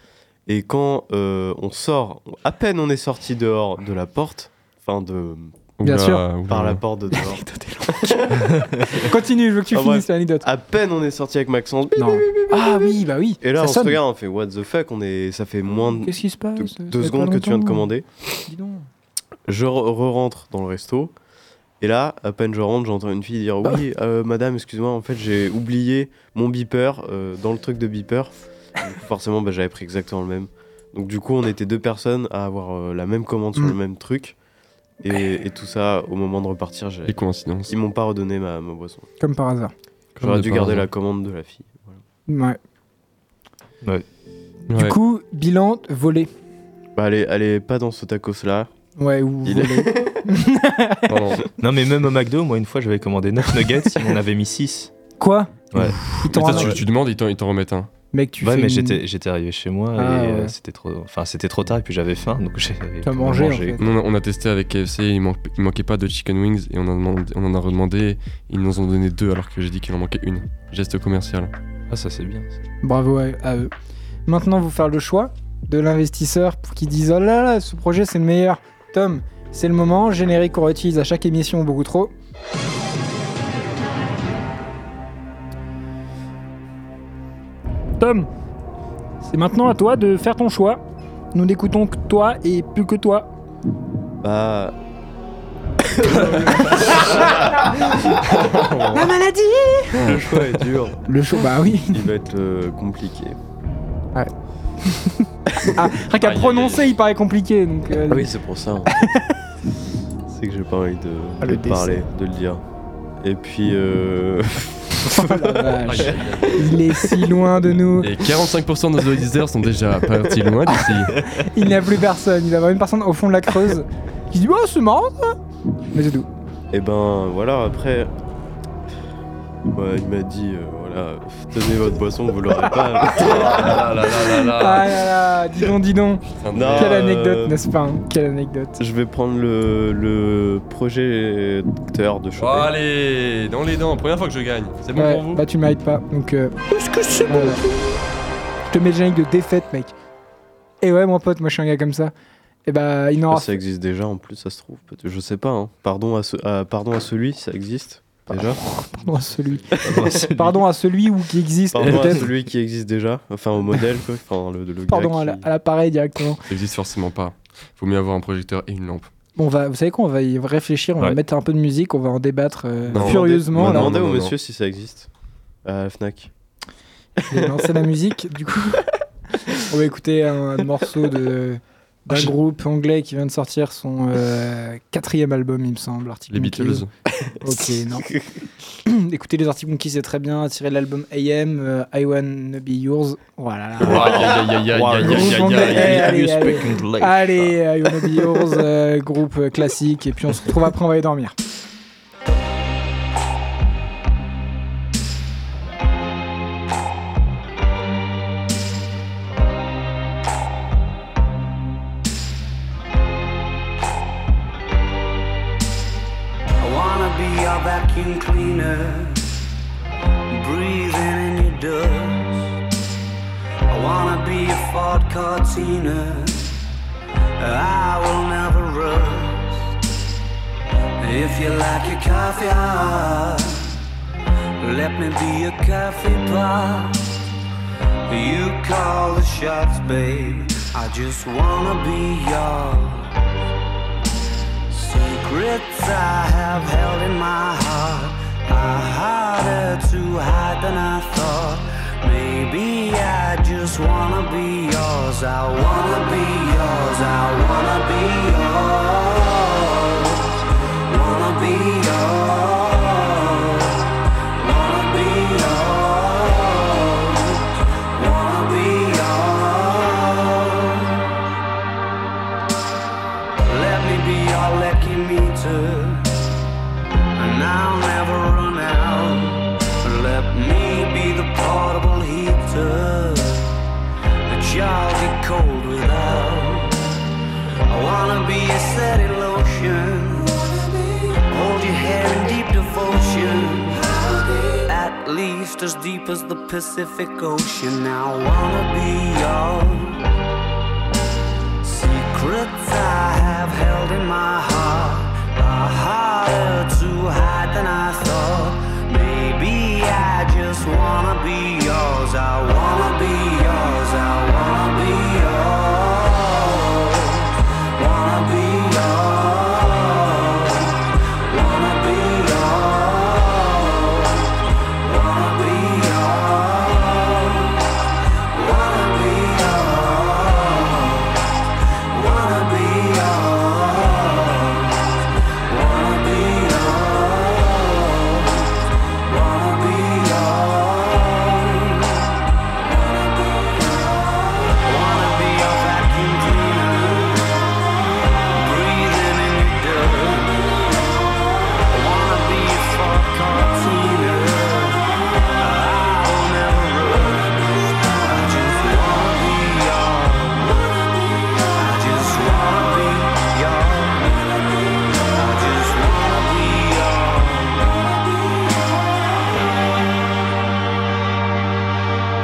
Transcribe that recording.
Et quand euh, on sort, à peine on est sorti dehors de la porte, enfin de Bien sûr. par la porte de dehors, Continue, je veux que tu Ah, finisses l'anecdote. à peine on est sorti avec Maxence. bip, Non. Ah oui, bah oui. Et là, ça on sonne. se regarde, on fait what the fuck, on est, ça fait moins de Qu'est-ce qui se passe deux- Ça deux fait pas secondes que tu viens de longtemps. commander. Dis donc. Je re- rentre dans le resto. Et là, à peine je rentre, j'entends une fille Ah. dire Oui, euh, madame, excuse-moi, en fait, j'ai oublié mon beeper euh, dans le truc de beeper. Du coup, forcément, bah, j'avais pris exactement le même. Donc, du coup, on était deux personnes à avoir euh, la même commande sur Mm. le même truc. Et, et tout ça, au moment de repartir, j'ai- Les coïncidences. ils m'ont pas redonné ma, ma boisson. Comme par hasard. J'aurais de dû par garder la hasard. commande de la fille. Voilà. Ouais. Du Ouais. coup, bilan volé. Bah, elle, est, elle est pas dans ce tacos-là. Ouais, ou Il volé. Pardon. Non, mais même au McDo, moi, une fois, j'avais commandé 9 nuggets, ils en avaient mis 6. Quoi Ouais. Ils t'en Mais ça, ramènent. tu, tu demandes, ils t'en, ils t'en remettent un. Mec, tu Ouais, fais mais une- j'étais j'étais arrivé chez moi et Ah, euh, ouais. c'était trop, enfin, c'était trop tard et puis j'avais faim, donc j'avais T'as pas mangé, en fait. Non, non, on a testé avec KFC, il, manque- il manquait pas de chicken wings et on, a demandé- on en a redemandé. Ils nous ont donné deux alors que j'ai dit qu'il en manquait une. Geste commercial. Ah, ça c'est bien. ça. Bravo à, à eux. Maintenant, vous faire le choix de l'investisseur pour qu'il dise Oh là là, ce projet c'est le meilleur. Tom, c'est le moment, générique qu'on réutilise à chaque émission beaucoup trop. Tom, c'est maintenant à toi de faire ton choix. Nous n'écoutons que toi et plus que toi. Bah, La maladie le choix est dur. Le choix, bah oui. Il va être euh, compliqué. Ah, rien qu'à Aïe, aïe, prononcer, aïe. Ah il paraît compliqué. Donc, euh, Oui, c'est pour ça. hein. c'est que j'ai pas envie de, Ah, de le le parler, de le dire. Et puis, euh, oh la vache. Il est si loin de nous. Et 45% de nos auditeurs sont déjà partis loin d'ici. Il n'y a plus personne. Il va y avoir une personne au fond de la Creuse qui dit Oh, c'est marrant ça Mais c'est tout. et ben voilà, après, bah, il m'a dit, euh, voilà, tenez votre boisson, vous l'aurez pas. Ah, là là, dis donc, dis donc. Ah, Quelle euh, anecdote, n'est-ce pas hein Quelle anecdote. Je vais prendre le, le projecteur de Oh, chocolat. allez, dans les dents, première fois que je gagne. C'est bon Ouais, pour vous bah, tu ne mérites pas. Donc. euh, voilà. Je te mets le générique de défaite, mec. Et ouais, mon pote, moi je suis un gars comme ça. Et bah, il n'en Ah, aura ça existe déjà en plus, ça se trouve. peut-être. Je sais pas, hein. pardon, à ce- à- pardon à celui, ça existe. Bah, déjà. Pardon à celui. Pardon à celui ou qui existe Pardon à peut-être. celui qui existe déjà, enfin au modèle quoi, enfin le, le Pardon gars à qui- la- à l'appareil directement. Ça existe forcément pas. Faut mieux avoir un projecteur et une lampe. Bon, on va, vous savez quoi On va y réfléchir, on va Ouais. mettre un peu de musique, on va en débattre euh, Non. furieusement. On Non, là. non, demandait non, au non. monsieur si ça existe à la Fnac. Je vais lancer la musique. Du coup, on va écouter un, morceau de d'un groupe anglais qui vient de sortir son euh, quatrième album, il me semble. Arctic Les Monkeys. Beatles. Ok, non. Écoutez les articles Monkeys, c'est très bien. Tirez l'album AM, euh, I Wanna Be Yours. Voilà. Oh, Allez, I Wanna Be Yours, euh, groupe euh, classique. Et puis on se retrouve après, on va aller dormir. I wanna be your vacuum cleaner, breathing in your dust. I wanna be a Ford Cortina, I will never rust. If you like your coffee hot, let me be your coffee pot. You call the shots, babe. I just wanna be yours. Secrets I have held in my heart are harder to hide than I thought. Maybe I just wanna be yours. I wanna be yours. I wanna be yours. Wanna be yours. Wanna be yours. Wanna be yours. Let me be your lucky meter, and I'll never run out. Let me be the portable heater that y'all get cold without. I wanna be a setting lotion, hold your hair in deep devotion, at least as deep as the Pacific Ocean. I wanna be yours. Secrets I have held in my heart are harder to hide than I thought. Maybe I just wanna be yours. I wanna be yours. I wanna be yours. Wanna be yours. Wanna be yours. Wanna be yours. Wanna be yours. Wanna be yours. Wanna be yours. Wanna be yours. Wanna be your vacuum cleaner, breathing in your dirt. Wanna be your Ford Cortina. I will never run. I just wanna be yours. I just wanna be yours. I just wanna be yours.